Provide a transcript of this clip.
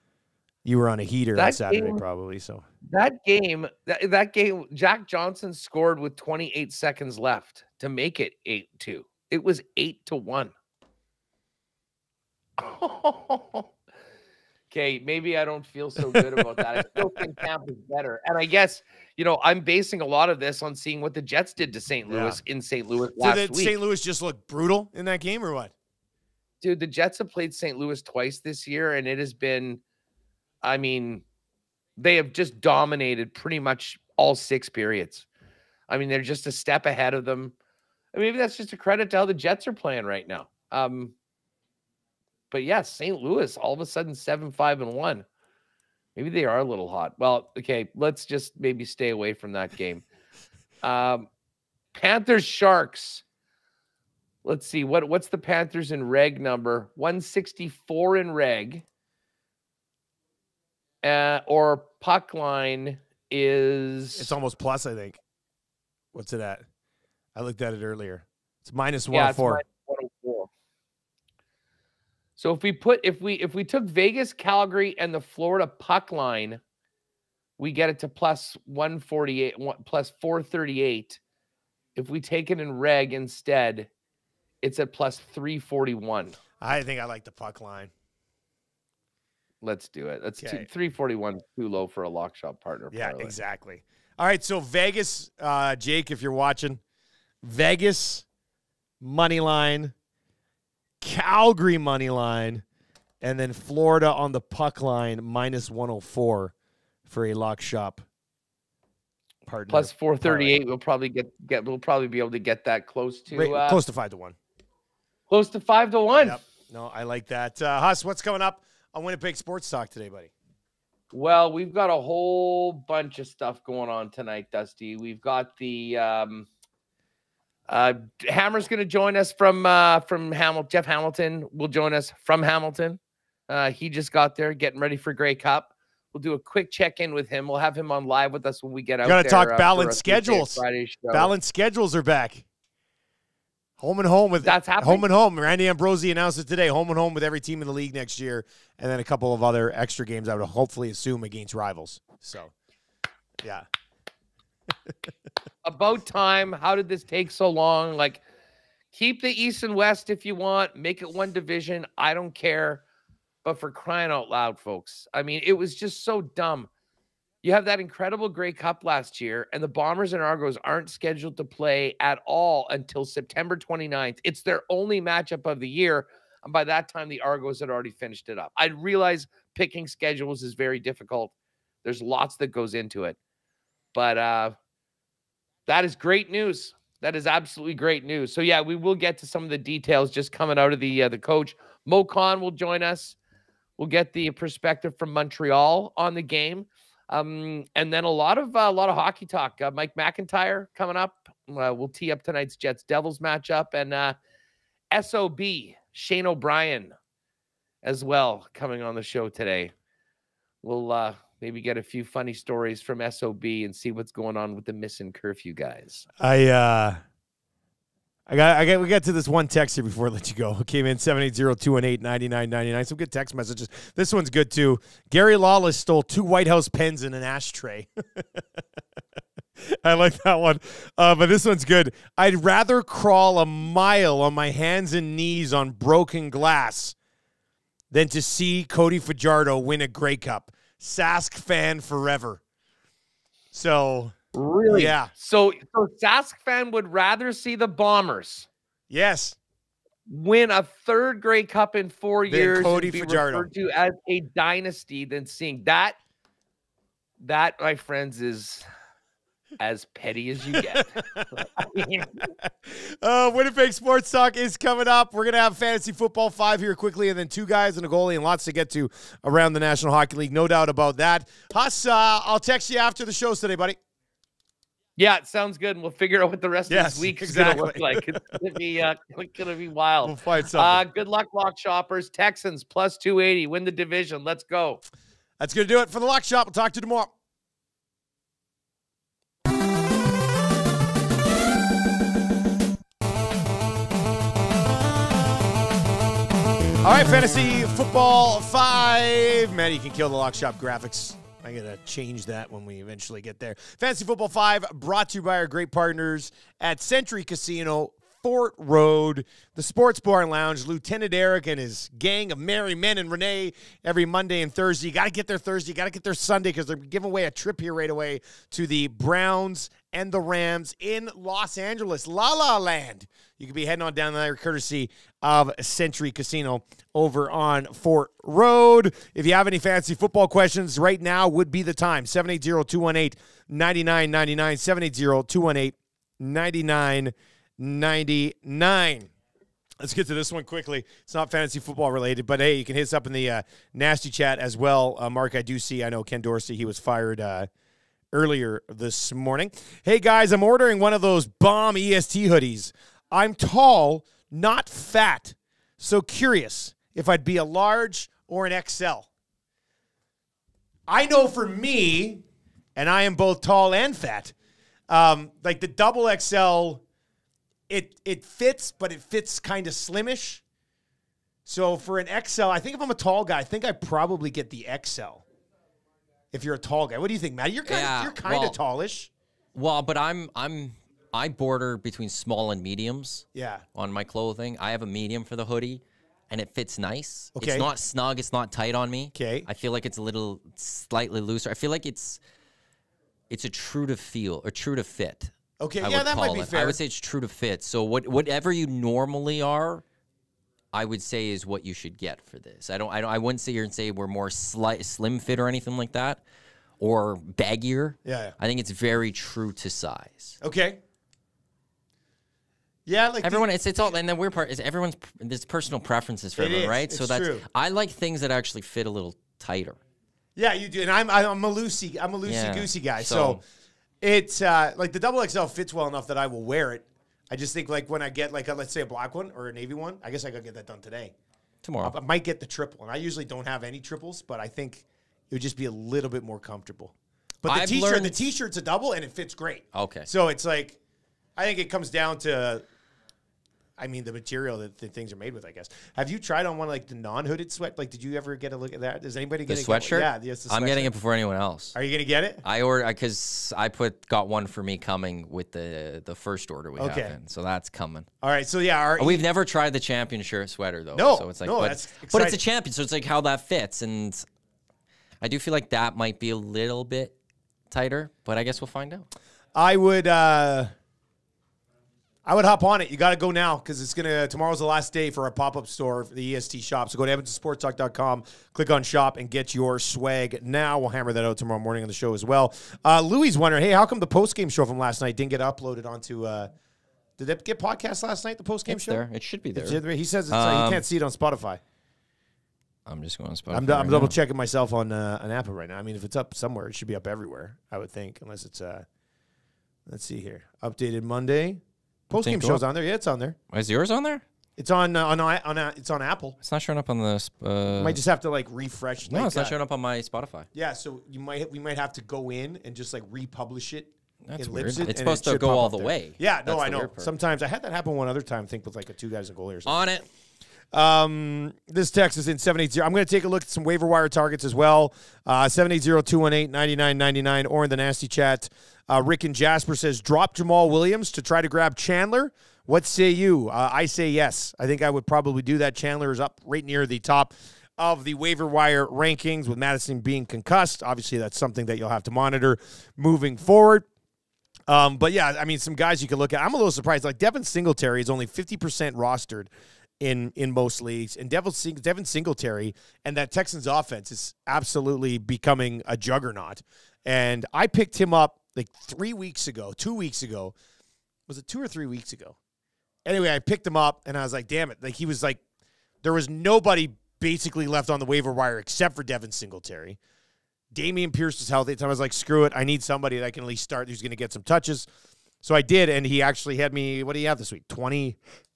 You were on a heater on Saturday, game- probably. So That game, that, that game, Jack Johnson scored with 28 seconds left to make it 8 2. It was 8 to 1. okay, maybe I don't feel so good about that. I still think Tampa's better. And I guess, you know, I'm basing a lot of this on seeing what the Jets did to St. Yeah. Louis in St. Louis So did week. St. Louis just look brutal in that game, or what? Dude, the Jets have played St. Louis twice this year, and it has been, I mean, they have just dominated pretty much all six periods. I mean, they're just a step ahead of them. And maybe that's just a credit to how the Jets are playing right now. Um, but yes, St. Louis all of a sudden seven, five, and one. Maybe they are a little hot. Well, okay, let's just maybe stay away from that game. Um, Panthers Sharks. Let's see what what's the Panthers in reg number? 164 in reg. Uh, or puck line is It's almost plus, I think. What's it at? I looked at it earlier. It's minus one yeah, yeah, four. minus 104. So if we put if we if we took Vegas, Calgary, and the Florida puck line, we get it to plus one forty eight, plus four thirty eight. If we take it in reg instead, it's at plus 341. I think I like the puck line. Let's do it. That's Okay. 341 too low for a lock shop partner. Yeah, parlay. exactly. All right, so Vegas, uh, Jake, if you're watching, Vegas money line, Calgary money line, and then Florida on the puck line minus 104 for a lock shop partner. Plus 438. We'll probably get get. We'll probably be able to get that close to Wait, uh, close to five to one. close to five to one. Yep. No, I like that. Uh, Hus, what's coming up on Winnipeg Sports Talk today, buddy? Well, we've got a whole bunch of stuff going on tonight, Dusty. We've got the um, uh, Hammer's going to join us from uh, from Hamilton. Jeff Hamilton will join us from Hamilton. Uh, he just got there, getting ready for Grey Cup. We'll do a quick check in with him. We'll have him on live with us when we get out. Gotta talk uh, balanced schedules. Balanced schedules are back. Home and home with That's happening. home and home. Randy Ambrosie announced it today. Home and home with every team in the league next year, and then a couple of other extra games. I would hopefully assume against rivals. So, yeah, about time. How did this take so long? Like, keep the East and West if you want, make it one division. I don't care. But for crying out loud, folks, I mean, it was just so dumb. You have that incredible Grey Cup last year, and the Bombers and Argos aren't scheduled to play at all until September 29th. It's their only matchup of the year. And by that time, the Argos had already finished it up. I realize picking schedules is very difficult. There's lots that goes into it. But uh that is great news. That is absolutely great news. So yeah, we will get to some of the details just coming out of the uh, the coach. Mo Khan will join us. We'll get the perspective from Montreal on the game, um, and then a lot of uh, a lot of hockey talk. Uh, Mike McIntyre coming up. Uh, we'll tee up tonight's Jets Devils matchup, and uh, Sob Shane O'Brien as well coming on the show today. We'll uh, maybe get a few funny stories from SOB and see what's going on with the missing curfew guys. I uh, I got I got we got to this one text here before I let you go. It came in 780-218-9999. Some good text messages. This one's good too. Gary Lawless stole two White House pens and an ashtray. I like that one. Uh, but this one's good. I'd rather crawl a mile on my hands and knees on broken glass than to see Cody Fajardo win a Grey Cup. Sask fan forever. So, Really? Yeah. So, so Sask fan would rather see the Bombers yes. win a third Grey Cup in four Than years Cody and be Fajardo. referred to as a dynasty than seeing that. That, my friends, is as petty as you get. Uh, Winnipeg Sports Talk is coming up. We're going to have fantasy football five here quickly, and then two guys and a goalie, and lots to get to around the National Hockey League. No doubt about that. Hus, uh, I'll text you after the shows today, buddy. yeah, it sounds good. And we'll figure out what the rest of Yes, this week is going to look like. It's going to be, uh, going to be wild. We'll find Uh, good luck, lock shoppers. Texans plus 280. Win the division. Let's go. That's going to do it for the Lock Shop. We'll talk to you tomorrow. All right, fantasy football five. Man, you can kill the lock shop graphics. I'm gonna change that when we eventually get there. Fantasy football five, brought to you by our great partners at Century Casino, Fort Road, the Sports Bar and Lounge. Lieutenant Eric and his gang of merry men and Renee every Monday and Thursday. You got to get there Thursday. You got to get there Sunday because they're giving away a trip here right away to the Browns and the Rams in Los Angeles, La La Land. You could be heading on down there courtesy of Century Casino over on Fort Road. If you have any fancy football questions, right now would be the time. 780 218 9999. 780 218 9999. Let's get to this one quickly. It's not fantasy football related, but hey, you can hit us up in the uh, nasty chat as well. Uh, Mark, I do see, I know Ken Dorsey, he was fired uh, earlier this morning. Hey guys, I'm ordering one of those bomb EST hoodies. I'm tall, not fat. So curious if I'd be a large or an XL. I know for me, and I am both tall and fat, um, like the double XL, it it fits, but it fits kind of slimish. So for an XL, I think if I'm a tall guy, I think I probably get the XL. If you're a tall guy, what do you think, Matt? You're kind Yeah, of you're kind of tallish. Well, but I'm I'm I border between small and mediums Yeah. on my clothing. I have a medium for the hoodie, and it fits nice. Okay. It's not snug. It's not tight on me. Okay. I feel like it's a little slightly looser. I feel like it's it's a true to feel or true to fit. Okay. I yeah, that might be it. fair. I would say it's true to fit. So what whatever you normally are, I would say is what you should get for this. I don't I, don't, I wouldn't sit here and say we're more slight slim fit or anything like that, or baggier. Yeah, yeah. I think it's very true to size. okay. Yeah, like the- Everyone, it's it's all, and the weird part is everyone's there's personal preferences for everyone, is. right? so that's true. I like things that actually fit a little tighter. Yeah, you do, and I'm I'm a loosey I'm a loosey Yeah, goosey guy. So, so- it's uh, like the double XL fits well enough that I will wear it. I just think like when I get like a, let's say a black one or a navy one, I guess I could get that done today. Tomorrow, I might get the triple, and I usually don't have any triples, but I think it would just be a little bit more comfortable. But the I've t-shirt, the t-shirt's a double, and it fits great. Okay. So it's like, I think it comes down to, I mean, the material that the things are made with. I guess. Have you tried on one like the non-hooded sweat? Like, did you ever get a look at that? Does anybody the get sweatshirt. Yeah, yes, I'm getting it before anyone else. Are you gonna get it? I ordered because I put got one for me coming with the the first order we Okay. have in, so that's coming. All right. So yeah, our, We've never tried the champion shirt sweater though. No, so it's like, no, but, that's but it's a champion, so it's like how that fits, and I do feel like that might be a little bit tighter, but I guess we'll find out. I would uh I would hop on it. You got to go now because it's gonna tomorrow's the last day for our pop up store for the EST shop. So go to EdmontonSportsTalk.com, click on shop, and get your swag now. We'll hammer that out tomorrow morning on the show as well. Uh, Louis wondering, hey, how come the post game show from last night didn't get uploaded onto? Uh, did it get podcast last night? The post game show. there. It should be there. He says it's, uh, you Um, can't see it on Spotify. I'm just going on Spotify. I'm, right I'm double checking myself on uh, an Apple right now. I mean, if it's up somewhere, it should be up everywhere. I would think, unless it's uh, let's see here, updated Monday. Post game show's on there. Yeah, it's on there. Is yours on there? It's on uh, on on uh, it's on Apple. It's not showing up on the. sp- Uh, might just have to like refresh. no, like, it's not uh, showing up on my Spotify. Yeah, so you might we might have to go in and just like republish it. That's weird. Libsyn, It's and it supposed to go all the there. way. Yeah, no, That's I know. Sometimes I had that happen one other time. I think with like a two guys and goalie or something. On it. Um, this text is in 780. I'm going to take a look at some waiver wire targets as well. Uh, 780-218-9999 or in the nasty chat. Uh, Rick and Jasper says, drop Jamaal Williams to try to grab Chandler. What say you? Uh, I say yes. I think I would probably do that. Chandler is up right near the top of the waiver wire rankings with Mattison being concussed. Obviously, that's something that you'll have to monitor moving forward. Um, but yeah, I mean, some guys you can look at. I'm a little surprised. Like Devin Singletary is only 50% rostered in in most leagues, and Devin, Devin Singletary and that Texans offense is absolutely becoming a juggernaut. And I picked him up like three weeks ago, two weeks ago. Was it two or three weeks ago? Anyway, I picked him up, and I was like, "Damn it!" Like he was like, there was nobody basically left on the waiver wire except for Devin Singletary. Dameon Pierce was healthy. So I was like, screw it. I need somebody that I can at least start who's going to get some touches. So I did, and he actually had me. What do you have this week? 20.